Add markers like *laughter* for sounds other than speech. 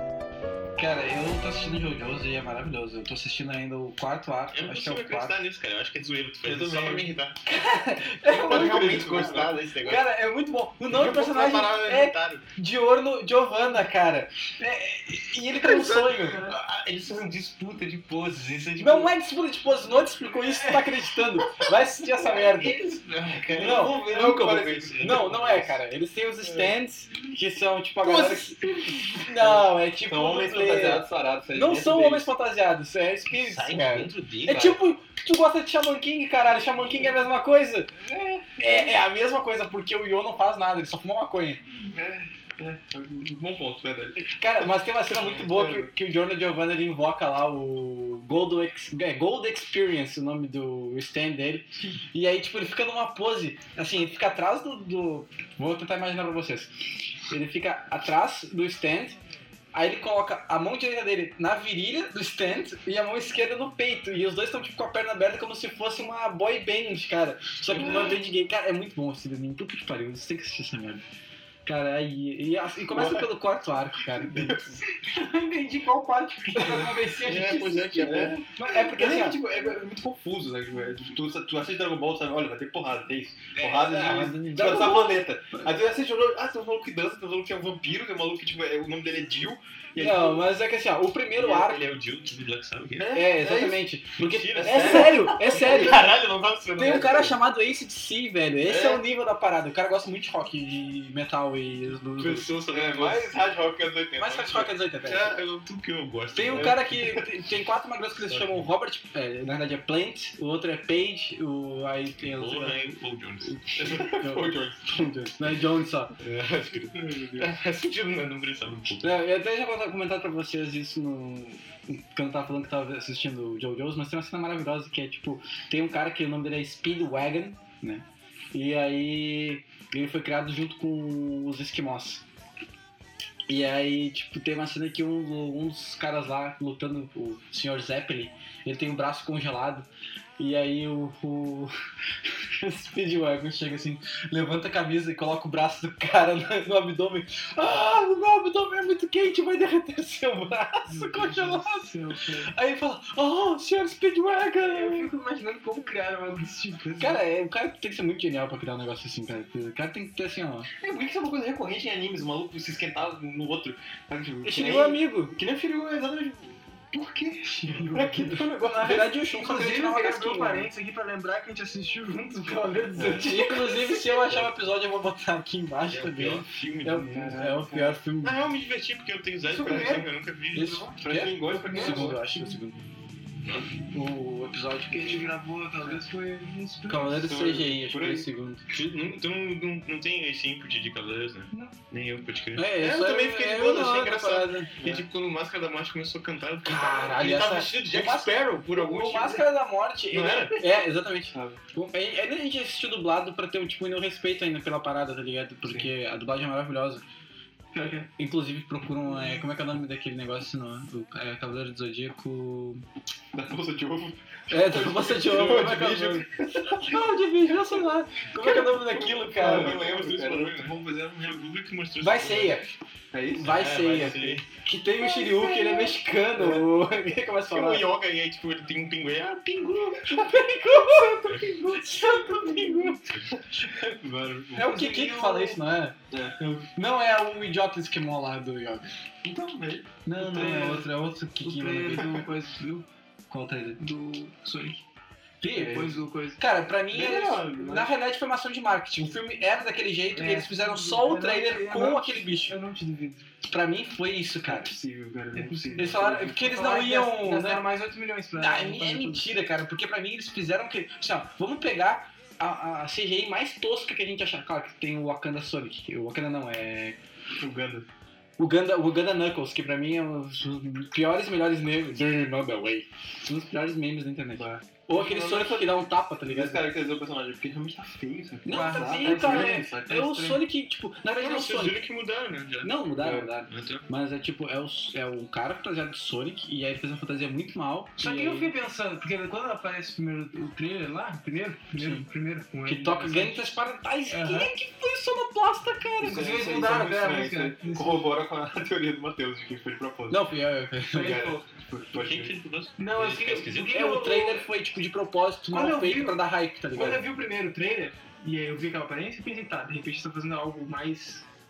Cara, eu tô assistindo Jojo's e é maravilhoso, eu tô assistindo ainda o quarto ato, Eu não acho que é consigo o quarto. acreditar nisso, cara. Eu acho que é zoeiro tu Eu fez isso só pra também. *laughs* me irritar. É Eu pode muito realmente bom. gostar desse negócio. Cara, é muito bom. O Não, nome do personagem é Diorno Giovanna, cara. É, e ele tem um sonho. Ah, Eles são um disputa de poses. Isso é tipo... Não é disputa de pose, não te explicou isso, tu tá acreditando. Vai assistir essa merda. Eles- Ah, cara, Não, eu vou ver, nunca vou eu quero ver isso. Não, não é, cara. Eles têm os stands, que são tipo a galera que- Não, é tipo. São homens é- fantasiados sarados. sabe? Não Dentro são deles. homens fantasiados, é espíritos, Sai de cara. dentro dele. É tipo, tu gosta de Shaman King, caralho. Shaman King é a mesma coisa? É, é a mesma coisa, porque o Yo não faz nada, ele só fuma maconha. É, um Bom ponto, verdade. Cara, mas tem uma cena muito boa que, que o Jordan Giovanna ele invoca lá o Gold, Ex- é, Gold Experience, o nome do stand dele. E aí, tipo, ele fica numa pose, assim, ele fica atrás do. do- Vou tentar imaginar pra vocês. Ele fica atrás do stand, aí ele coloca a mão direita dele na virilha do stand e a mão esquerda no peito. E os dois estão, tipo, com a perna aberta como se fosse uma boy band, cara. Só que uma band gay. Cara, é muito bom esse desenho. Puta que pariu, você tem que assistir essa merda. Cara, aí. E, assim, e começa pelo quarto arco, *laughs* cara. não entendi qual parte que eu convenci a gente. É, pois é, que é né? bom. Mas é porque Porque assim, é, ó, tipo, é, é muito confuso, né? Tipo, é, tu, tu assiste Dragon Ball, sabe? Olha, vai ter porrada, tem isso. Porrada ah, mas de Dragon dançar planeta. Aí tu assiste o jogo, ah, tem um maluco que dança, tem um maluco que é um vampiro, tem um maluco que tipo, é, o nome dele é Jill. E aí, Não, mas é que assim, ó, o primeiro arco. Ele é o Jill, tipo, do Black Sabbath. né? É, exatamente. Porque Mentira, é sério, é sério. Caralho, não tava sendo. Tem né? um cara chamado Ace DC, velho. Esse é. o nível da parada. O cara gosta muito de rock, de metal e. Pessoa só né? é mais hard rock que anos 80. Mais hard rock é 18, velho. É, eu, tudo que eu gosto. Tem um né? cara que. tem- Tem quatro magros que eles chamam Robert. é, na verdade é Plant, o outro é Page, o. Aí tem o. Ou né, Paul Jones. *laughs* Pô, Jorge. Não é Jones só. tá É, escrito. Faz sentido, né? Não precisa um pouco. É, Eu até já vou comentar pra vocês isso no. Quando eu tava falando que eu tava assistindo o JoJo's, mas tem uma cena maravilhosa que é tipo: tem um cara que o nome dele é Speedwagon, né? E aí ele foi criado junto com os esquimós. E aí, tipo, tem uma cena que um, do- um dos caras lá lutando, o Sr. Zeppelin, ele tem o braço congelado. E aí o, o *laughs* o Speedwagon chega assim, levanta a camisa e coloca o braço do cara no, no abdômen. Ah, o meu abdômen é muito quente, vai derreter seu braço congelado. Aí ele fala, oh, Sr. eu Speedwagon! fico imaginando como criaram algo desse tipo. assim. Cara, é, o cara tem que ser muito genial pra criar um negócio assim, cara. O cara tem que ter assim, ó. É, por que isso é uma coisa recorrente em animes? O maluco se esquentar no outro. Sabe, tipo, que Shiryu nem- amigo. Que nem o Shiryu, exatamente. Por quê? Pra que ter um negócio? Na verdade, o Shun só Inclusive, queria eu tirar uma peguei meu casquinha, É. né? parênteses aqui pra lembrar que a gente assistiu juntos o Cavaleiro do Zodíaco. Inclusive, se eu achar o episódio, eu vou botar aqui embaixo É o também. pior filme É do o, mundo. é o pior filme. Na real, eu me diverti porque eu tenho zero Isso coração, eu nunca vi. Isso. Pra quem gosta, né? pra O quem não segundo, gosta. eu acho. é O segundo. O episódio que a gente que. gravou, talvez foi uns Cavaleiro é do CGI, acho Por que foi aí. o segundo. Tu não, tu não, não, não tem esse input de Cavaleiros, né? Não. Nem eu, pode crer. É, eu só também fiquei de é boa, uma achei hora engraçado. da parada. E tipo, quando o Máscara da Morte começou a cantar, eu fiquei, Caralho, ele tava essa- vestido de Jack Mas- Sparrow por algum O motivo. Máscara da Morte, Não ele- *laughs* era? É, exatamente. Sabe? Bom, é- Ainda a gente assistiu dublado pra ter tipo, um respeito ainda pela parada, tá ligado? Porque a dublagem é maravilhosa. Pior que é. Inclusive procuram. É, como é que é o nome daquele negócio? Não, do, é, Cavaleiro do Zodíaco. Da bolsa de ovo. É, da bolsa de ouro, como é que é o nome? Não, de vídeo, não sei lá. Como é que é o nome daquilo, Cara, eu cara? não lembro. Mostrou esse Cara. barulho, né? Vamos fazer um Google que mostrou Vai esse ceia, É isso? vai barulho. É, ceia. vai ceia. Que tem o Shiryu, que ele é mexicano. É. O que começa a Tem um falar? yoga e aí, tipo, ele tem um pinguim. Ah, pingu! Mano, É o Kiki que fala isso, não é? Não é o idiota esquimó lá do Yoga. né? Então, velho. Não, não, é outro, é outro Kiki. O lá trailer do- do coisa, viu? Qual trailer? Do Sonic. Pi? Depois do coisa. Cara, pra mim, É, Melhor, eles- né? na realidade foi uma ação de marketing. O filme era daquele jeito e É. eles fizeram só o Eu trailer não- com eu não- aquele bicho. Eu não te duvido. Pra mim foi isso, é cara. possível, cara. Não é possível. Eles falaram, porque eles não iam. né? Gastaram mais 8 milhões pra. Ah, é mi- é mentira, cara, porque pra mim eles fizeram que. Assim, ó, vamos pegar a, a CGI mais tosca que a gente achar. Claro que tem o Wakanda Sonic. O Wakanda não, é. Uganda. Uganda, Uganda Knuckles, que pra mim é um dos piores e melhores memes. Remember Way. Um dos piores memes da internet. Ou aquele Sonic é que dá um tapa, tá Esse ligado? cara que fez o personagem, porque realmente tá feio, sabe? Não, Tá tá estranho, feio, cara. É, sabe? Tá é o estranho. Sonic, tipo, na verdade Não, não é o vocês Sonic. viram que mudaram, né? Já. Não, mudaram, mudaram. Então, Mas é tipo, é o, é o cara fantasiado de Sonic e aí ele fez uma fantasia muito mal. Só e que aí- eu fiquei pensando, porque quando aparece primeiro o trailer lá, primeiro, primeiro, primeiro, com Que ele, toca assim, gangue transparentais. Quem Aham. é que foi o sonoplasta, cara? Inclusive, eles Isso aí, mudaram isso até aí, a isso aí, música, isso aí. né? Corrobora com a teoria do Matheus, de que foi de propósito. Não, é, fui eu. eu- eu- foi- Cara, pô. Foi- foi- quem que fez o negócio? Não, eu Ele fiquei. fica esquisito? porque É, o eu- trailer foi tipo de propósito, Quando eu mal feito vi- pra dar hype, tá Quando eu ligado? vi o primeiro trailer, e aí eu vi aquela aparência, eu pensei, tá, de repente estão fazendo algo mais